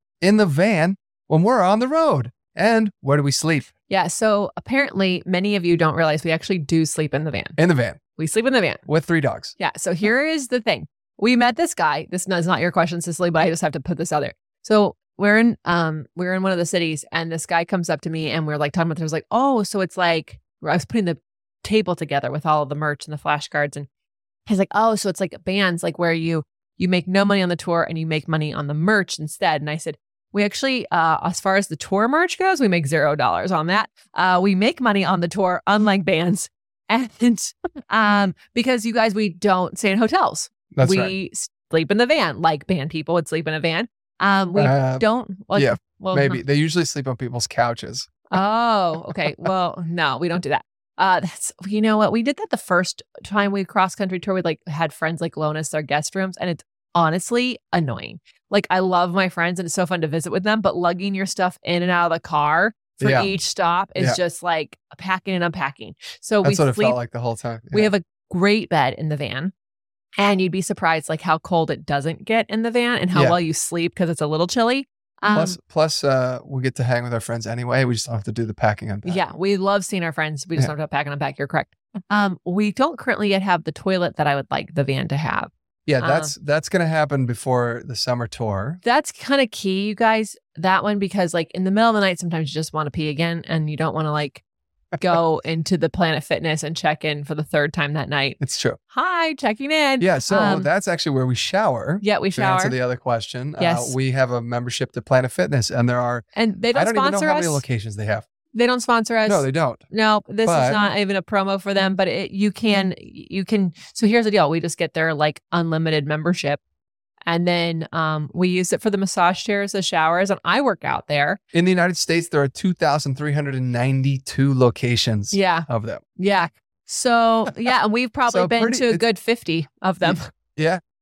in the van when we're on the road? And where do we sleep? Yeah. So apparently many of you don't realize we actually do sleep in the van. In the van We sleep in the van. with three dogs. Yeah. So here is the thing. We met this guy. This is not your question, Cicely, but I just have to put this out there. So we're in um we're in one of the cities and this guy comes up to me and we're like talking about there's like, oh, so it's like I was putting the table together with all of the merch and the flashcards and he's like, oh, so it's like bands like where you you make no money on the tour and you make money on the merch instead. And I said, we actually, uh, as far as the tour merch goes, we make zero dollars on that. Uh, we make money on the tour, unlike bands. And um, because you guys, we don't stay in hotels. That's we right. sleep in the van, like band people would sleep in a van. Um, we Uh, don't. Well, yeah, well, Maybe they usually sleep on people's couches. Oh, okay. Well, no, we don't do that. Uh, that's you know what we did that the first time we cross country tour. We like had friends like loan us their guest rooms, and it's honestly annoying. Like I love my friends, and it's so fun to visit with them, but lugging your stuff in and out of the car for Yeah. each stop is Yeah. just like packing and unpacking. So That's we sleep. felt like the whole time. We have a great bed in the van. And you'd be surprised like how cold it doesn't get in the van and how Yeah. well you sleep because it's a little chilly. Um, plus, plus, uh, we get to hang with our friends anyway. We just don't have to do the packing and Yeah, we love seeing our friends. We just Yeah. don't have to pack and unpack. You're correct. Um, we don't currently yet have the toilet that I would like the van to have. Yeah, Uh, that's that's gonna happen before the summer tour. That's kind of key, you guys. That one because like in the middle of the night, sometimes you just want to pee again, and you don't want to like go into the Planet Fitness and check in for the third time that night. It's true. Hi, checking in. Yeah, so Um, that's actually where we shower. Yeah, we shower. To answer the other question, Yes. uh, we have a membership to Planet Fitness, and there are and they I don't, don't even know sponsor how many locations they have. they don't sponsor us. No, they don't. No, this But- is not even a promo for them, but it, you can you can so here's the deal. We just get their like unlimited membership. And then um we use it for the massage chairs, the showers, and I work out there. In the United States, there are 2,392 locations Yeah. of them. Yeah. So yeah, and we've probably So been pretty- to a good fifty of them. Yeah.